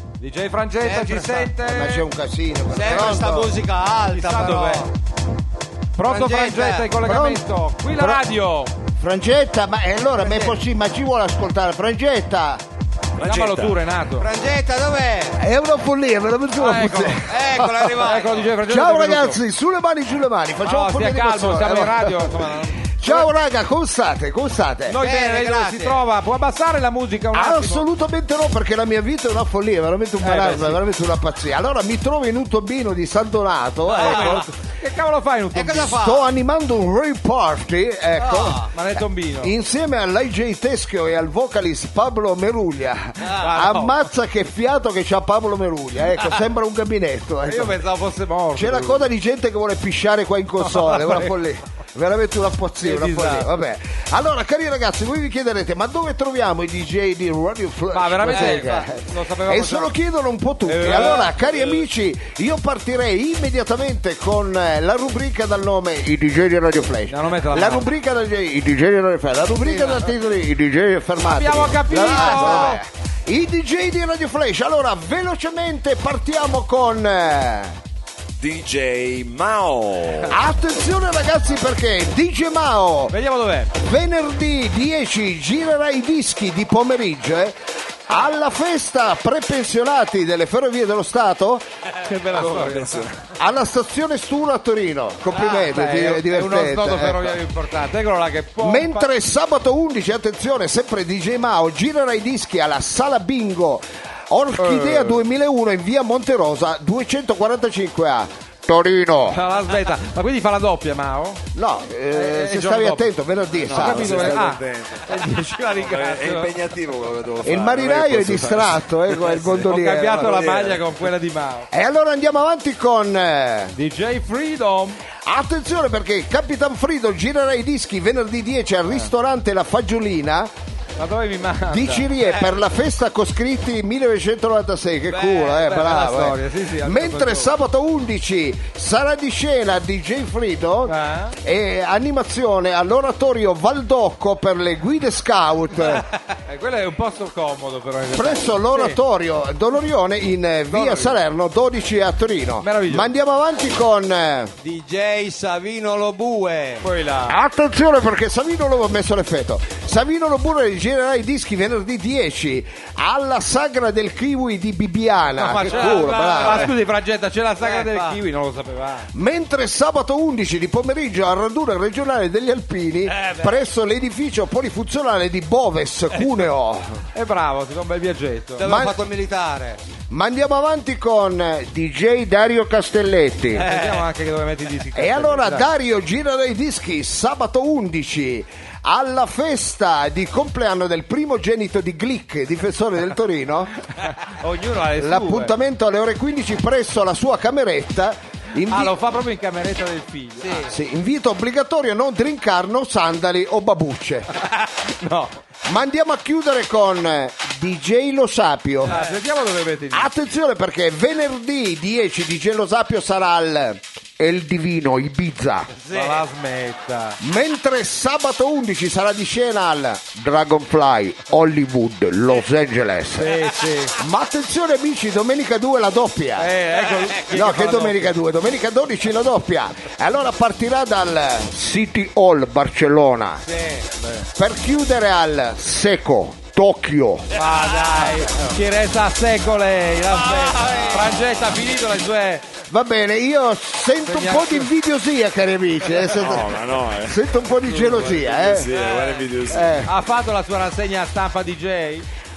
DJ Frangetta ci Sempre sta- sente? Eh, Ma c'è un casino. guarda. Sempre Pronto? sta musica alta, Chissà però. dov'è. Pronto Frangetta? Frangetta in collegamento? Qui la Pro- radio. Francetta, ma e allora ma è possibile, ma ci vuole ascoltare Francetta? Chiamalo Francetta. tu Renato. Frangetta, dov'è? È una follia, me la Ah, eccolo. Eccolo, è arrivato. Eccolo DJ Ecco, Frangetta. Ciao benvenuto. ragazzi, sulle mani, sulle mani, facciamo No, un po' stia di calmo, emozione. siamo in Allora. radio. insomma, Ciao raga, come state? Come state? Noi Bene, bene, grazie. si trova. Può abbassare la musica un Ah, attimo? Assolutamente no, perché la mia vita è una follia, è veramente un Eh, beh, marasma, sì. è veramente una pazzia. Allora mi trovo in un tombino di San Donato, ecco, Ah, Che cavolo fai in un E tombino? cosa fa? sto animando un rave party, ecco. Ah. Ma nel tombino. Insieme all'IJ Teschio e al vocalist Pablo Meruglia, Ah, ammazza che fiato che c'ha Pablo Meruglia, ecco, sembra un gabinetto. ecco. Io pensavo fosse morto. C'è la lui. coda di gente che vuole pisciare qua in console, una follia. Veramente una Che pazzia, una follia. disastro. Vabbè. Allora, cari ragazzi, voi vi chiederete, ma dove troviamo i DJ di Radio Flash? Ma veramente, Music? ma lo sapevamo E già. se lo chiedono un po' tutti. Eh, allora, cari amici, io partirei immediatamente con eh, la rubrica dal nome I DJ di Radio Flash. No, non metterla la male. rubrica dal I DJ di Radio Flash, la rubrica dal titolo I DJ fermati. Abbiamo capito! La- vabbè. I DJ di Radio Flash. Allora, velocemente partiamo con eh, DJ Mao. Attenzione ragazzi perché DJ Mao Vediamo dov'è. venerdì 10 girerà i dischi di pomeriggio eh, alla festa prepensionati delle Ferrovie dello Stato Che bella storia. alla stazione Stura a Torino. Complimenti, Ah, Beh, Eh, di- è- è divertente, uno snodo ecco. ferroviario importante. Eccolo là che pompa. Mentre sabato 11, attenzione, sempre DJ Mao girerà i dischi alla Sala Bingo Orchidea Eh. 2001 in via Monterosa 245A. Torino. Ah, aspetta, ma quindi fa la doppia Mao? No, eh, Eh, se giorno stavi dopo. attento, venerdì e Ho sabato. capito, eh, ah, eh, dici, la È ringrazio. impegnativo quello che devo fare. E il marinaio è distratto, eh, con il Ho gondoliere. cambiato la dire. maglia con quella di Mao. E allora andiamo avanti con... eh, DJ Freedom. Attenzione perché Capitan Frido girerà i dischi venerdì 10 al ristorante La Fagiolina Ma dove mi manda? di Cirie per la festa Coscritti 1996. Che culo, eh, Eh. beh, bravo. bella eh. storia, sì, sì, anche Mentre quel sabato 11 sarà di scena DJ Frido Ah. e animazione all'oratorio Valdocco per le guide scout. Eh, quello è un posto comodo però. in realtà. presso l'oratorio Dolorione in eh, via Salerno 12 a Torino. Meraviglioso. Ma andiamo avanti con. eh, DJ Savino Lobue. Poi là. Attenzione perché Savino lo ha messo l'effetto. Savino Lobure girerà i dischi venerdì 10 alla sagra del kiwi di Bibiana. No, ma Ah, Che c'è la- culo, ma- bravo, ma eh. scusi, Frangetta, c'è la sagra Eh, del fa. kiwi, non lo sapevamo. Mentre sabato 11 di pomeriggio al raduno regionale degli Alpini Eh, presso l'edificio polifunzionale di Boves, Cuneo. È bravo, ti fa un bel viaggetto. Dove ha Ma- fatto il militare? Ma andiamo avanti con eh, DJ Dario Castelletti. Eh, Vediamo anche che dove metti i dischi. E allora Dai. Dario gira dai dischi sabato 11 alla festa di compleanno del primogenito di Glick, difensore del Torino, Ognuno ha le sue. l'appuntamento alle ore 15 presso la sua cameretta. Invi- Ah, lo fa proprio in cameretta del figlio. Ah, sì, invito obbligatorio a non drincarno sandali o babucce. no. Ma andiamo a chiudere con eh, DJ Lo Sapio. Ah, sentiamo dove avete iniziato. Attenzione perché venerdì 10 di Gelo Sapio sarà al El Divino Ibiza, Ma la smetta. mentre sabato 11 sarà di scena al Dragonfly Hollywood Los Angeles. Sì, sì. Ma attenzione amici, domenica 2 la doppia. Eh, ecco, No, che domenica 2, domenica 12 la doppia. E allora partirà dal City Hall Barcellona per chiudere al Seco Tokyo. Ma dai, ci resta a secole. La smetta. Frangetta ha finito le sue. Va bene, io sento un po' di invidiosia, cari amici. eh, sento, ma no, eh. sento un po' di gelosia, Sì, eh. guarda il video, sì. Eh, Ha fatto la sua rassegna stampa DJ?